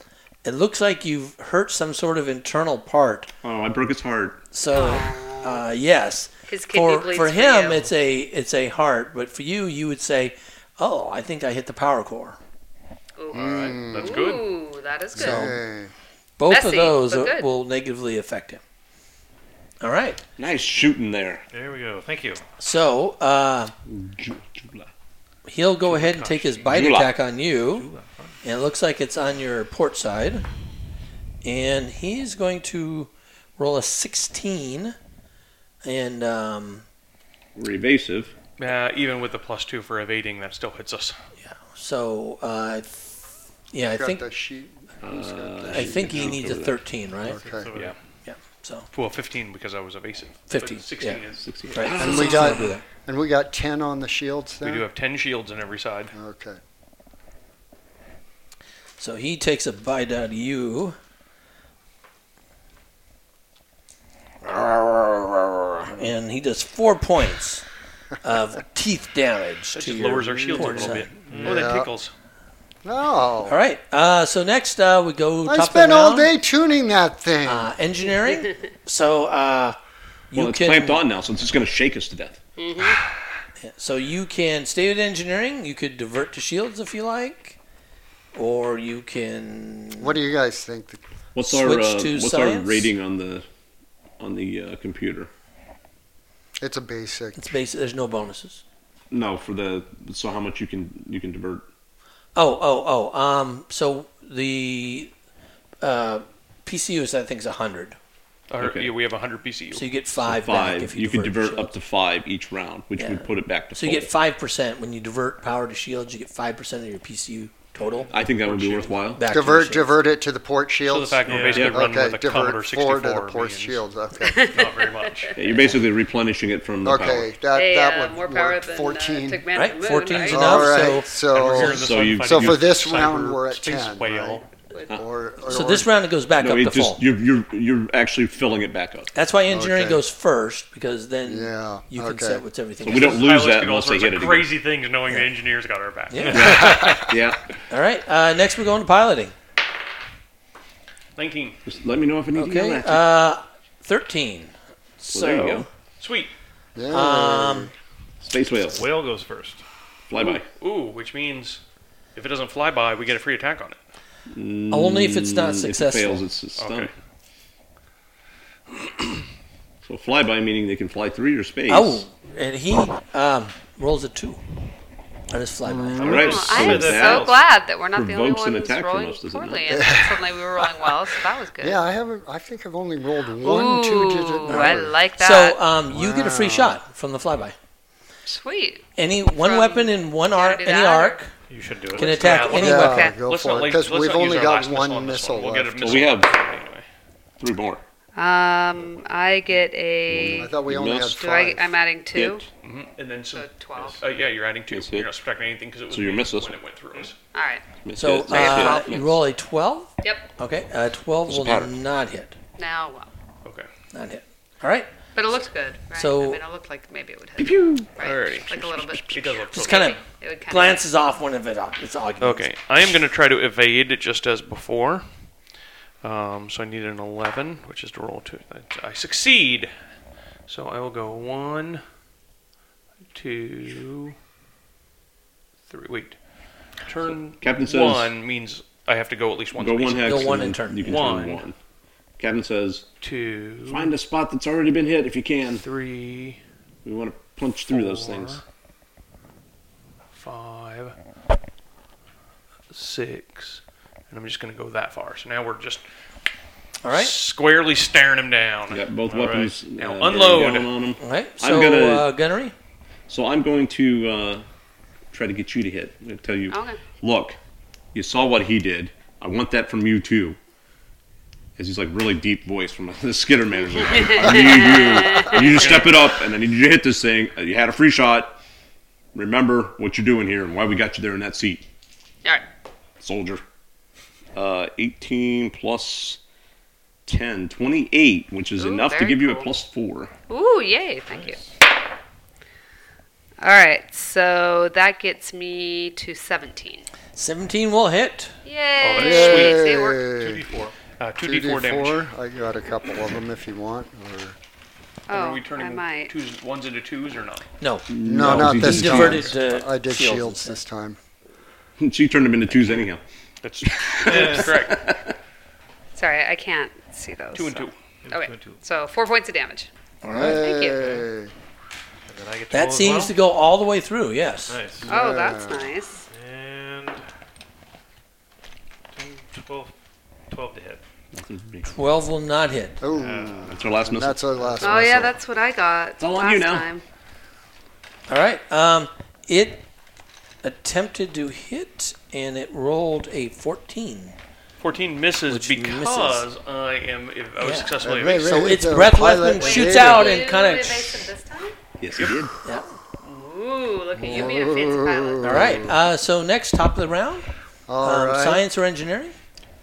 it looks like you've hurt some sort of internal part. Oh, I broke his heart. So, uh, yes, His kidney for bleeds for him you. it's a it's a heart, but for you you would say, oh, I think I hit the power core. Ooh. That's good. Ooh, that is good. So- Hey. Both of Messy, those but uh, good. will negatively affect him. All right, Nice shooting there. There we go. Thank you. so uh, Ju- Jula. he'll go ahead and take his bite Jula. attack on you, and it looks like it's on your port side, and he's going to roll a sixteen, and um, We're evasive. Uh, even with the plus two for evading, that still hits us. so uh, yeah, I Got think the sheet. Who's got Uh, I think he needs a 13, right? Okay. So Yeah. Yeah. So Well, 15 because I was evasive. 15, But 16 yeah. is. Sixty. right. And so we let's got- not do that. And we got 10 on the shields We there? do have 10 shields on every side. Okay. So he takes a bite out of you. And he does four points of teeth damage. That to just your lowers our shields a corpse. little bit. Oh, that Yeah. tickles. All No. right. Uh, so next uh, we go. Oh, I top of the spent round, all day tuning that thing. Uh, engineering. so uh, you Well, it's can clamped on now, so it's just going to shake us to death. So you can stay with engineering. You could divert to shields if you like, or you can. what do you guys think? What's Switch our uh, to what's our science? rating on the on the uh, computer? It's a basic. It's basic. There's no bonuses. No, for the so how much you can you can divert. Oh, oh, oh. Um. So the uh, PCU is I think is hundred. Our- Okay. yeah, we have 100 PCU. So you get five. five. Back if you you, can divert, divert up to five each round, which Yeah. would put it back to. So you full. get five percent when you divert power to shields. You get five percent of your PCU total. I think that would be worthwhile. Back to your Divert, shields. divert it to the port shields. so the fact that Yeah. we're basically Yeah. running okay, with a Commodore divert forward 64 to the port means shields. Okay, Not very much. Yeah, you're basically replenishing it from the okay, that Hey, that uh, would more work. power than Fourteen. uh, took man Right, to the moon, 14 is right? enough. all right, And so we're here in this So one you- fighting so for this cyber round we're at space ten, whale. or, or So this round it goes back power. No, up it to full. just you're, you're you're actually filling it back up. That's why engineering Okay. goes first because then Yeah, you can okay. set what's everything. So else. we don't lose Pilots that do all unless they sorts hit of it. Again. crazy things knowing the engineers got our back. Yeah. Yeah, All right. Uh, next, we're going to piloting. 19. just let me know if I need to yell Okay. at you. Uh, Thirteen. So Well, there you Sweet. yeah. Um, Space whales, Whale goes first. fly by. Ooh, which means if it doesn't fly by, we get a free attack on it. Only if it's not Mm, successful. If it fails, it's a stun. Okay. so fly by meaning they can fly through your space. oh, and he um, rolls a two on his flyby. all right. Oh, so I am that- so glad that we're not the only provokes an ones attack from rolling us, does it not? poorly, and suddenly we were rolling well, so that was good. yeah, I haven't. I think I've only rolled one two-digit Ooh, number. I like that. So um, you get a free Wow. shot from the flyby. Sweet. Any one From- weapon in one Gotta arc, do any that, or- arc You should do it. can attack that. any yeah, weapon. Okay. go Let's for not it like- because let's we've not use only our got last missile one on this missile one. We'll left. get a So missile we have- anyway. Three more. Um, I get I a. thought we only had Missed. Do I? five. I'm adding two. Hit. And then some. So twelve. Uh, yeah, you're adding two. Yes, hit. You're not subtracting anything because it was So you me miss this when one. it went through us. All right. Miss So hit, miss uh, hit, you miss. roll a twelve. Yep. Okay, uh, twelve There's a will pattern. not hit. Now well. Okay. Not hit. All right. But it looks good. Right? So- I mean, it looked like maybe it would hit. Pew, Alrighty. Like a little bit. It does look Just pretty. kind of It would kinda- glances off one of it. It's arguments. Okay, I am going to try to evade just as before. Um, so I need an 11, which is to roll two. I- I succeed. So I will go one, two, three. Wait. Turn Captain says- one means I have to go at least one Go space. one hex. Go one and and turn. You can One. turn one. Captain says, Two, find a spot that's already been hit if you can. three, We want to punch through those things. five, six. And I'm just going to go that far. So now we're just All right. squarely staring him down. We got both All right. weapons. Now burning unload. down on 'em. All right. I'm So gonna- uh, gunnery. So I'm going to uh, try to get you to hit. I'm going to tell you, Okay. look, you saw what he did. I want that from you too. As he's like really deep voice from the skitter manager. I need you. I need you to step it up, and I need you to hit this thing. Uh, You had a free shot. Remember what you're doing here and why we got you there in that seat, All right. soldier. Uh, 18 plus 10, 28, which is Ooh, enough to very give you a cool. plus four. Ooh, yay! Thank you. All right, so that gets me to 17. 17 will hit. Yay! Oh, that's sweet. See, it worked. Yay. 2d4. Uh, 2d4, 2d4 damage. I got a couple of them if you want. Or... Oh, Are we turning I might. twos, ones into twos or not? No. No, No, not he this just time. diverted to I did shields shields instead. this time. she turned him into twos anyhow. That's, that's correct. Sorry, I can't see those. Two and so- two. Two Okay, and two. so four points of damage. Thank you. Hey, And then I get to roll That as seems well? to go all the way through, yes. Nice. Oh, that's nice. And 10, 12, 12 to hit. 12 will not hit. Oh, That's our last missile. that's our last Oh yeah, missile. that's what I got all on last you now. time. All right. Um, it attempted to hit and it rolled a 14. Fourteen misses Which misses. because I am. If I was Yeah. successfully Right, evasive. So Really, it's the breath pilot left and was shoots able- out and kind You of. evasive this time? Yes, he did. Ooh, look at you being a fancy pilot. All right. Uh, so next, top of the round, All um, right. science or engineering?